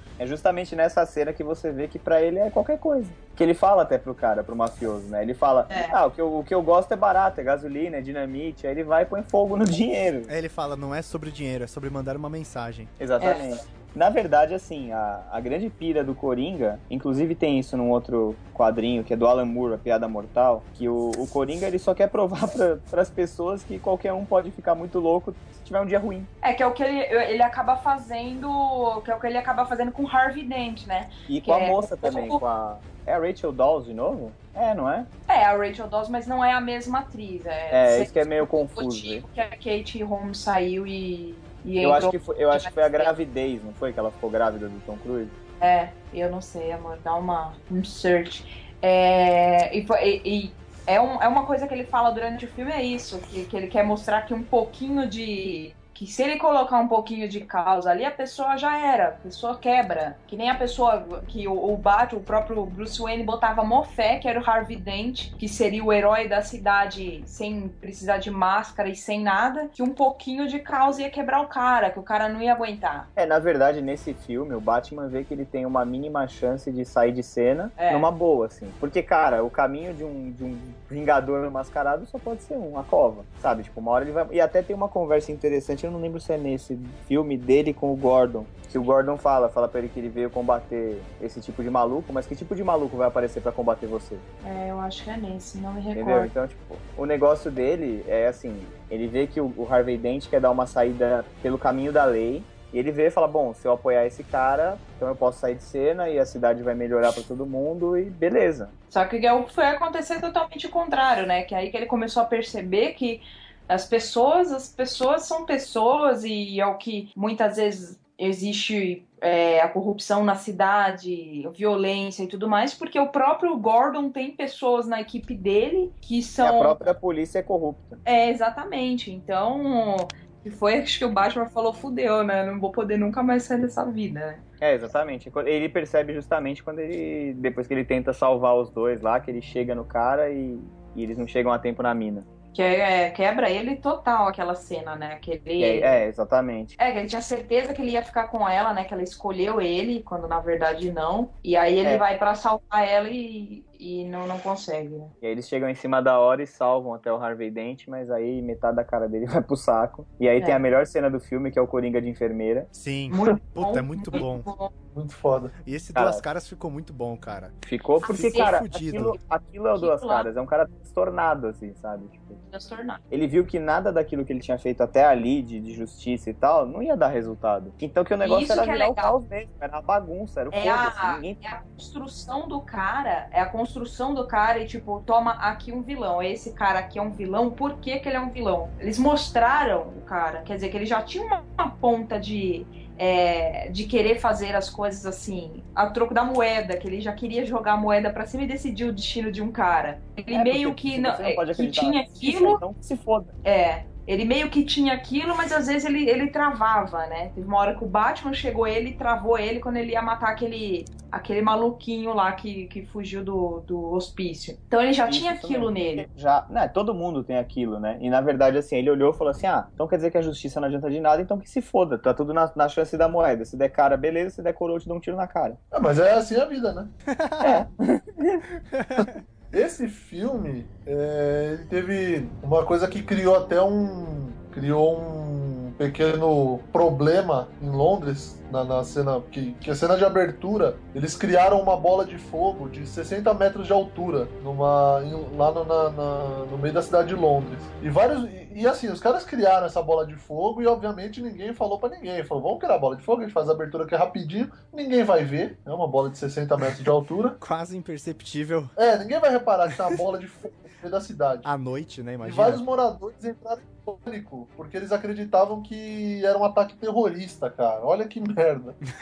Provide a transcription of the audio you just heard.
É justamente nessa cena que você vê que pra ele é qualquer coisa. Que ele fala até pro cara, pro mafioso, né? Ele fala, É. ah, o que, eu, o que eu gosto é barato, é gasolina, é dinamite. Aí ele vai e põe fogo no dinheiro. Aí ele fala, não é sobre dinheiro, é sobre mandar uma mensagem. Exatamente. É. Na verdade, assim, a, a grande pira do Coringa, inclusive tem isso num outro quadrinho, que é do Alan Moore, A Piada Mortal, que o, o Coringa ele só quer provar para as pessoas que qualquer um pode ficar muito louco se tiver um dia ruim. É, que é o que ele, ele acaba fazendo. Que é o que ele acaba fazendo com Harvey Dent, né? E Que com a é- moça também, com a. É a Rachel Dawes de novo? É, não é? É, é a Rachel Dawes, mas não é a mesma atriz. É, É, isso que é meio confuso. né? motivo que a Kate Holmes saiu e, e Eu entrou. acho, que foi, eu acho que foi a gravidez, não foi? Que ela ficou grávida do Tom Cruise? É, eu não sei, amor, dá uma, um search. É, e, foi- e- e é, um- é uma coisa que ele fala durante o filme, é isso, que, que ele quer mostrar que um pouquinho de... Que se ele colocar um pouquinho de causa ali, a pessoa já era, a pessoa quebra. Que nem a pessoa que o, o Bat, o próprio Bruce Wayne botava mó fé, que era o Harvey Dent, que seria o herói da cidade sem precisar de máscara e sem nada, que um pouquinho de causa ia quebrar o cara, que o cara não ia aguentar. É, na verdade, nesse filme, o Batman vê que ele tem uma mínima chance de sair de cena É. numa boa, assim. Porque, cara, o caminho de um, de um vingador mascarado só pode ser um, a cova, sabe? Tipo, uma hora ele vai... E até tem uma conversa interessante, eu não lembro se é nesse filme dele com o Gordon, que o Gordon fala, fala pra ele que ele veio combater esse tipo de maluco, mas que tipo de maluco vai aparecer pra combater você? É, eu acho que é nesse, não me recordo. Entendeu? Então, tipo, o negócio dele é assim, ele vê que o, o Harvey Dent quer dar uma saída pelo caminho da lei, e ele vê e fala, bom, se eu apoiar esse cara, então eu posso sair de cena e a cidade vai melhorar pra todo mundo e beleza. Só que é o que foi acontecer totalmente o contrário, né? Que aí que ele começou a perceber que as pessoas, as pessoas são pessoas e é o que muitas vezes existe é, a corrupção na cidade, violência e tudo mais, porque o próprio Gordon tem pessoas na equipe dele que E É a são própria polícia é corrupta. é, exatamente. Então, que foi acho que o Batman falou, fudeu, né? Não vou poder nunca mais sair dessa vida, né? É, exatamente. Ele percebe justamente quando ele. Depois que ele tenta salvar os dois lá, que ele chega no cara e, e eles não chegam a tempo na mina. Que é, quebra ele total aquela cena, né? Aquele E aí- é, exatamente. É, que ele tinha certeza que ele ia ficar com ela, né? Que ela escolheu ele, quando na verdade não. E aí ele É. vai pra salvar ela e, e não, não consegue, né? E aí eles chegam em cima da hora e salvam até o Harvey Dent, mas aí metade da cara dele vai pro saco. E aí É. tem a melhor cena do filme, que é o Coringa de Enfermeira. Sim. Muito Puta, é muito bom. Muito foda. E esse Cara. Duas Caras ficou muito bom, cara. Ah, Ficou porque, Ficou cara, fudido. aquilo, aquilo é o Aquilo Duas é lá. Caras. É um cara transtornado, assim, sabe? Tipo, transtornado. ele viu que nada daquilo que ele tinha feito até ali, de, de justiça e tal, não ia dar resultado. Então que o negócio Isso era que é virar o legal. caos mesmo, era uma bagunça, era o É foda-se. a, Ninguém... é a construção do cara, é a construção do cara e tipo, toma aqui um vilão, esse cara aqui é um vilão, por que, que ele é um vilão? Eles mostraram o cara, quer dizer, que ele já tinha uma, uma ponta de, é, de querer fazer as coisas assim, a troco da moeda, que ele já queria jogar a moeda pra cima e decidir o destino de um cara. Ele É, meio porque que, se não, você não pode que acreditar tinha na justiça, aquilo, Então se foda. é. Ele meio que tinha aquilo, mas às vezes ele, ele travava, né? Teve uma hora que o Batman chegou ele e travou ele quando ele ia matar aquele, aquele maluquinho lá que, que fugiu do, do hospício. Então ele já Isso, tinha isso aquilo mesmo. nele. já, né, todo mundo tem aquilo, né? E na verdade, assim, ele olhou e falou assim: ah, então quer dizer que a justiça não adianta de nada, então que se foda, tá tudo na, na chance da moeda. Se der cara, beleza, se der coroa, eu te dou um tiro na cara. Ah, mas é assim a vida, né? É. Esse filme, é, ele teve uma coisa que criou até um. criou um pequeno problema em Londres, na, na cena. Que, que a cena de abertura, eles criaram uma bola de fogo de 60 metros de altura numa, em- lá no, na- na- no meio da cidade de Londres. E vários. E, e assim, os caras criaram essa bola de fogo e obviamente ninguém falou pra ninguém. Falou, vamos criar a bola de fogo, a gente faz a abertura que é rapidinho, ninguém vai ver. É uma bola de 60 metros de altura. Quase imperceptível É, ninguém vai reparar que tá uma bola de fogo no meio da cidade. Ah, à noite, né? E Imagina. vários moradores entraram em pânico, porque eles acreditavam que era um ataque terrorista, cara. Olha que merda.